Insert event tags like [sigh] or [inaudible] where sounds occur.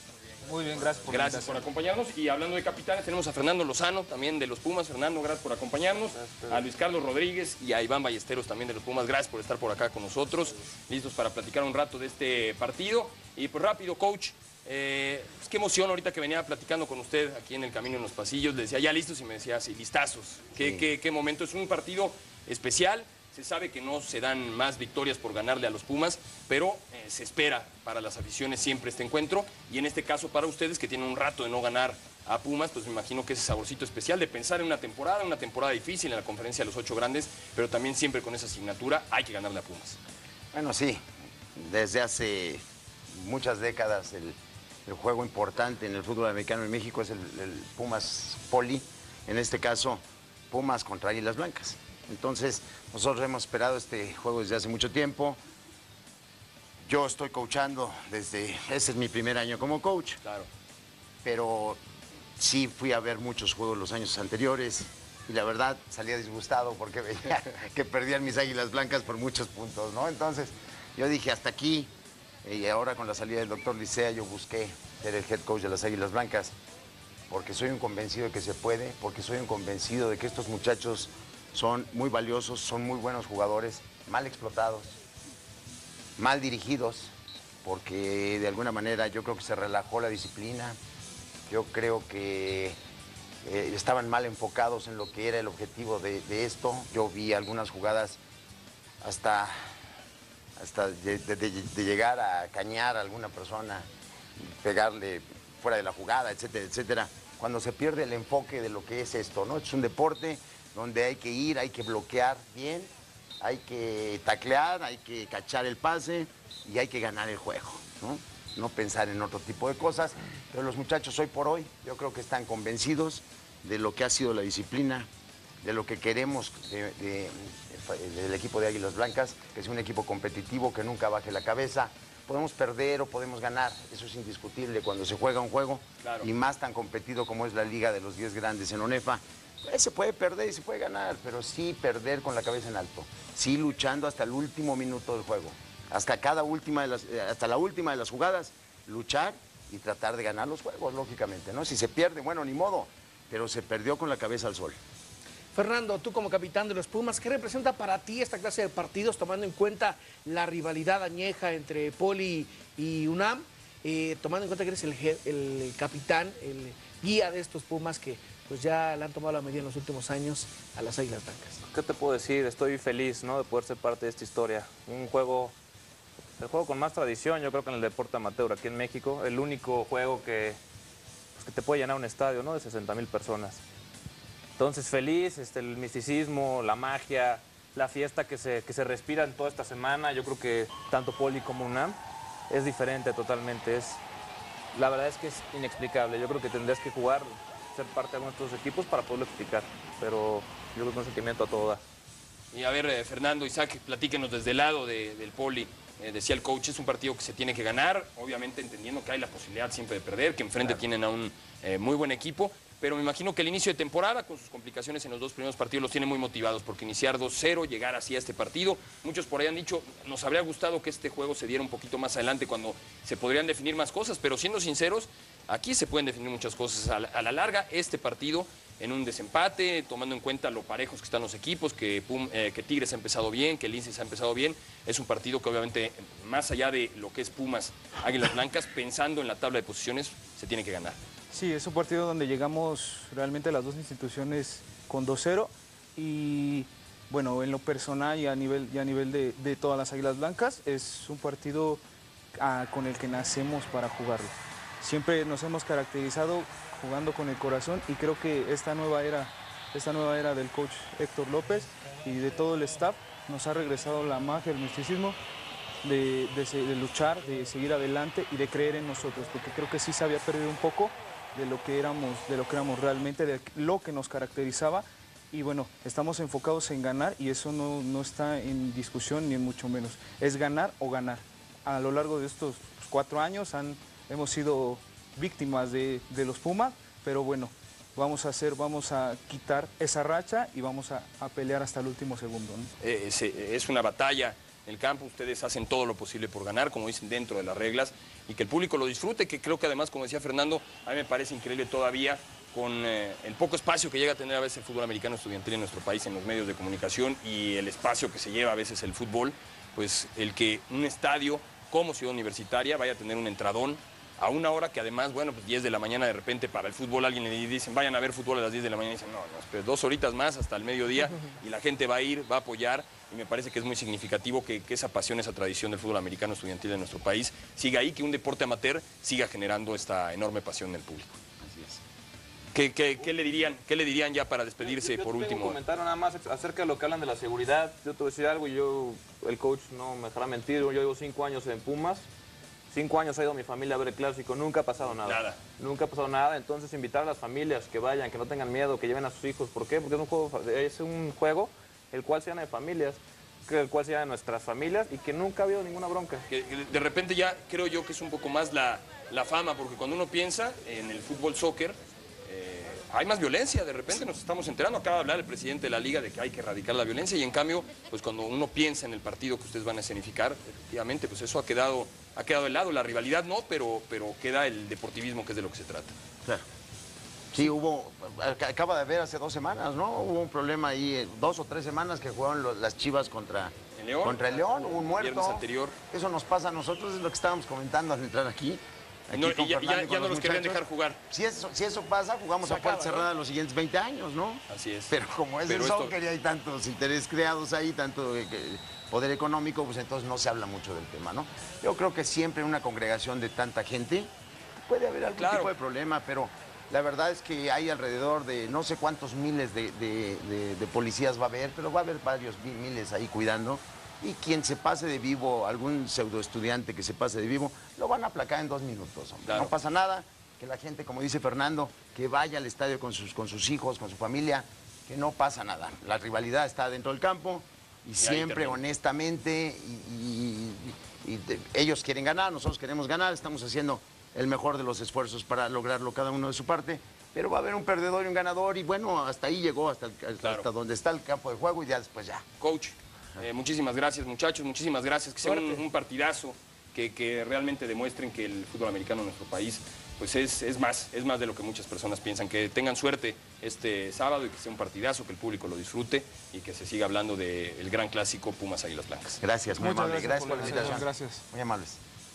Muy bien, gracias por Gracias por acompañarnos. Y hablando de capitanes, tenemos a Fernando Lozano, también de los Pumas. Fernando, gracias por acompañarnos. A Luis Carlos Rodríguez y a Iván Ballesteros, también de los Pumas. Gracias por estar por acá con nosotros. Listos para platicar un rato de este partido. Y pues rápido, coach. Eh, pues, qué emoción ahorita que venía platicando con usted aquí en el camino en los pasillos. Le decía, ya listos y me decía, sí, listazos. Qué, Sí. qué- qué momento. Es un partido especial. Se sabe que no se dan más victorias por ganarle a los Pumas, pero eh, se espera para las aficiones siempre este encuentro. Y en este caso para ustedes que tienen un rato de no ganar a Pumas, pues me imagino que ese saborcito especial de pensar en una temporada, una temporada difícil en la conferencia de los ocho grandes, pero también siempre con esa asignatura hay que ganarle a Pumas. Bueno, sí, desde hace muchas décadas el, juego importante en el fútbol americano en México es el, el Pumas Poli, en este caso Pumas contra Águilas Blancas. Entonces, nosotros hemos esperado este juego desde hace mucho tiempo. Yo estoy coachando desde, ese es mi primer año como coach, Claro. pero sí fui a ver muchos juegos los años anteriores y la verdad salía disgustado porque [laughs] veía que perdían mis águilas blancas por muchos puntos, ¿no? Entonces yo dije hasta aquí y ahora con la salida del doctor Licea yo busqué ser el head coach de las águilas blancas porque soy un convencido de que se puede, porque soy un convencido de que estos muchachos son muy valiosos, son muy buenos jugadores, mal explotados, mal dirigidos, porque de alguna manera yo creo que se relajó la disciplina, yo creo que eh, estaban mal enfocados en lo que era el objetivo de, esto, yo vi algunas jugadas hasta, hasta de llegar a cañar a alguna persona, pegarle fuera de la jugada, etcétera, etcétera, cuando se pierde el enfoque de lo que es esto, ¿no? Es un deporte donde hay que ir, hay que bloquear bien, hay que taclear, hay que cachar el pase y hay que ganar el juego, ¿no? No pensar en otro tipo de cosas. Pero los muchachos hoy por hoy yo creo que están convencidos de lo que ha sido la disciplina, de lo que queremos de- de- del equipo de Águilas Blancas, que es un equipo competitivo, que nunca baje la cabeza. Podemos perder o podemos ganar, eso es indiscutible cuando se juega un juego Claro. y más tan competido como es la Liga de los 10 grandes en ONEFA. Se puede perder y se puede ganar, pero sí perder con la cabeza en alto, sí luchando hasta el último minuto del juego, hasta cada última eh, hasta la última de las jugadas, luchar y tratar de ganar los juegos, lógicamente, ¿no? Si se pierde, bueno, ni modo, pero se perdió con la cabeza al sol. Fernando, tú como capitán de los Pumas, ¿qué representa para ti esta clase de partidos tomando en cuenta la rivalidad añeja entre Poli y UNAM? Eh, tomando en cuenta que eres el, capitán, el guía de estos Pumas que pues ya le han tomado la medida en los últimos años a las Águilas Blancas. ¿Qué te puedo decir? Estoy feliz ¿no? de poder ser parte de esta historia. Un juego, el juego con más tradición, yo creo que en el deporte amateur aquí en México. El único juego que, pues, que te puede llenar un estadio ¿no? de 60 mil personas. Entonces feliz, este, el misticismo, la magia, la fiesta que se, que se respira en toda esta semana. Yo creo que tanto Poli como UNAM es diferente totalmente. Es, la verdad es que es inexplicable. Yo creo que tendrías que jugar, ser parte de estos equipos para poderlo explicar. Pero yo creo que es un sentimiento a todo dar. Y a ver, eh, Fernando, Isaac, platíquenos desde el lado de- del poli. Eh, decía el coach, es un partido que se tiene que ganar, obviamente entendiendo que hay la posibilidad siempre de perder, que enfrente tienen a un eh, muy buen equipo, pero me imagino que el inicio de temporada, con sus complicaciones en los dos primeros partidos, los tiene muy motivados, porque iniciar 2-0, llegar así a este partido, muchos por ahí han dicho, nos habría gustado que este juego se diera un poquito más adelante cuando se podrían definir más cosas, pero siendo sinceros, aquí se pueden definir muchas cosas. A la, larga, este partido en un desempate, tomando en cuenta lo parejos que están los equipos, que, Pum- eh, que Tigres ha empezado bien, que Linces ha empezado bien. Es un partido que obviamente, más allá de lo que es Pumas, Águilas Blancas, pensando en la tabla de posiciones, se tiene que ganar. Sí, es un partido donde llegamos realmente las dos instituciones con 2-0 y bueno, en lo personal y a nivel, y a nivel de, todas las Águilas Blancas es un partido ah, con el que nacemos para jugarlo. Siempre nos hemos caracterizado jugando con el corazón y creo que esta nueva era, esta nueva era del coach Héctor López y de todo el staff nos ha regresado la magia, el misticismo de luchar, de seguir adelante y de creer en nosotros, porque creo que sí se había perdido un poco de lo que éramos, de lo que éramos realmente, de lo que nos caracterizaba. Y bueno, estamos enfocados en ganar y eso no, no está en discusión ni mucho menos. Es ganar o ganar. A lo largo de estos cuatro años han, hemos sido víctimas de, de los Pumas, pero bueno, vamos a hacer, vamos a quitar esa racha y vamos a, a pelear hasta el último segundo. ¿no? Eh, es, es una batalla el campo, ustedes hacen todo lo posible por ganar, como dicen, dentro de las reglas, y que el público lo disfrute, que creo que además, como decía Fernando, a mí me parece increíble todavía con eh, el poco espacio que llega a tener a veces el fútbol americano estudiantil en nuestro país en los medios de comunicación y el espacio que se lleva a veces el fútbol, pues el que un estadio como ciudad universitaria vaya a tener un entradón a una hora que además, bueno, pues 10 de la mañana de repente para el fútbol alguien le dicen, vayan a ver fútbol a las 10 de la mañana y dicen, no, no, espera, dos horitas más hasta el mediodía y la gente va a ir, va a apoyar y me parece que es muy significativo que, que esa pasión, esa tradición del fútbol americano estudiantil de nuestro país siga ahí, que un deporte amateur siga generando esta enorme pasión del público. Así es. ¿Qué, qué- qué le dirían, ¿Qué le dirían ya para despedirse Yo por tengo último? Un comentario nada más acerca de lo que hablan de la seguridad. Yo te voy a decir algo y yo, el coach no me dejará mentir. Yo llevo cinco años en Pumas. Cinco años ha ido mi familia a ver el clásico. Nunca ha pasado nada. Nada. Nunca ha pasado nada. Entonces invitar a las familias que vayan, que no tengan miedo, que lleven a sus hijos. ¿Por qué? Porque es un juego, es un juego el cual se llama de familias, que el cual se llama de nuestras familias y que nunca ha habido ninguna bronca. que de repente ya creo yo que es un poco más la, la fama, porque cuando uno piensa en el fútbol soccer, eh, hay más violencia, de repente nos estamos enterando, acaba de hablar el presidente de la liga de que hay que erradicar la violencia y en cambio, pues cuando uno piensa en el partido que ustedes van a escenificar, efectivamente, pues eso ha quedado, ha quedado de lado, la rivalidad no, pero, pero queda el deportivismo que es de lo que se trata. Claro. Sí, hubo, ac- acaba de haber hace dos semanas, ¿no? Hubo un problema ahí, eh, dos o tres semanas que jugaron las Chivas contra El León. Contra el León, hubo un muerto. Viernes anterior. Eso nos pasa a nosotros, es lo que estábamos comentando al entrar aquí. aquí No, y ya- Fernando ya- con ya no los querían muchachos. dejar jugar. Si eso, si eso pasa, jugamos a puerta cerrada los siguientes 20 años, ¿no? Así es. Pero como es Pero el esto- soccer y hay tantos intereses creados ahí, tanto eh, que- poder económico, pues entonces no se habla mucho del tema, ¿no? Yo creo que siempre en una congregación de tanta gente puede haber algún Claro. tipo de problema, pero la verdad es que hay alrededor de no sé cuántos miles de, de- de- de policías va a haber, pero va a haber varios mi- miles ahí cuidando. Y quien se pase de vivo, algún pseudo estudiante que se pase de vivo, lo van a aplacar en dos minutos. Claro. No pasa nada, que la gente, como dice Fernando, que vaya al estadio con sus, con sus hijos, con su familia, que no pasa nada. La rivalidad está dentro del campo y, siempre honestamente y, y- y de- ellos quieren ganar, nosotros queremos ganar, estamos haciendo el mejor de los esfuerzos para lograrlo cada uno de su parte, pero va a haber un perdedor y un ganador y bueno, hasta ahí llegó, hasta, el- hasta Claro. donde está el campo de juego y ya después ya. Coach, eh, muchísimas gracias muchachos, muchísimas gracias, que sea un, partidazo, que, que realmente demuestren que el fútbol americano en nuestro país pues es, es más, es más de lo que muchas personas piensan, que tengan suerte este sábado y que sea un partidazo, que el público lo disfrute y que se siga hablando del gran clásico Pumas Águilas Blancas. Gracias, muy Muchas amable, gracias gracias por la invitación, gracias. Muy amables.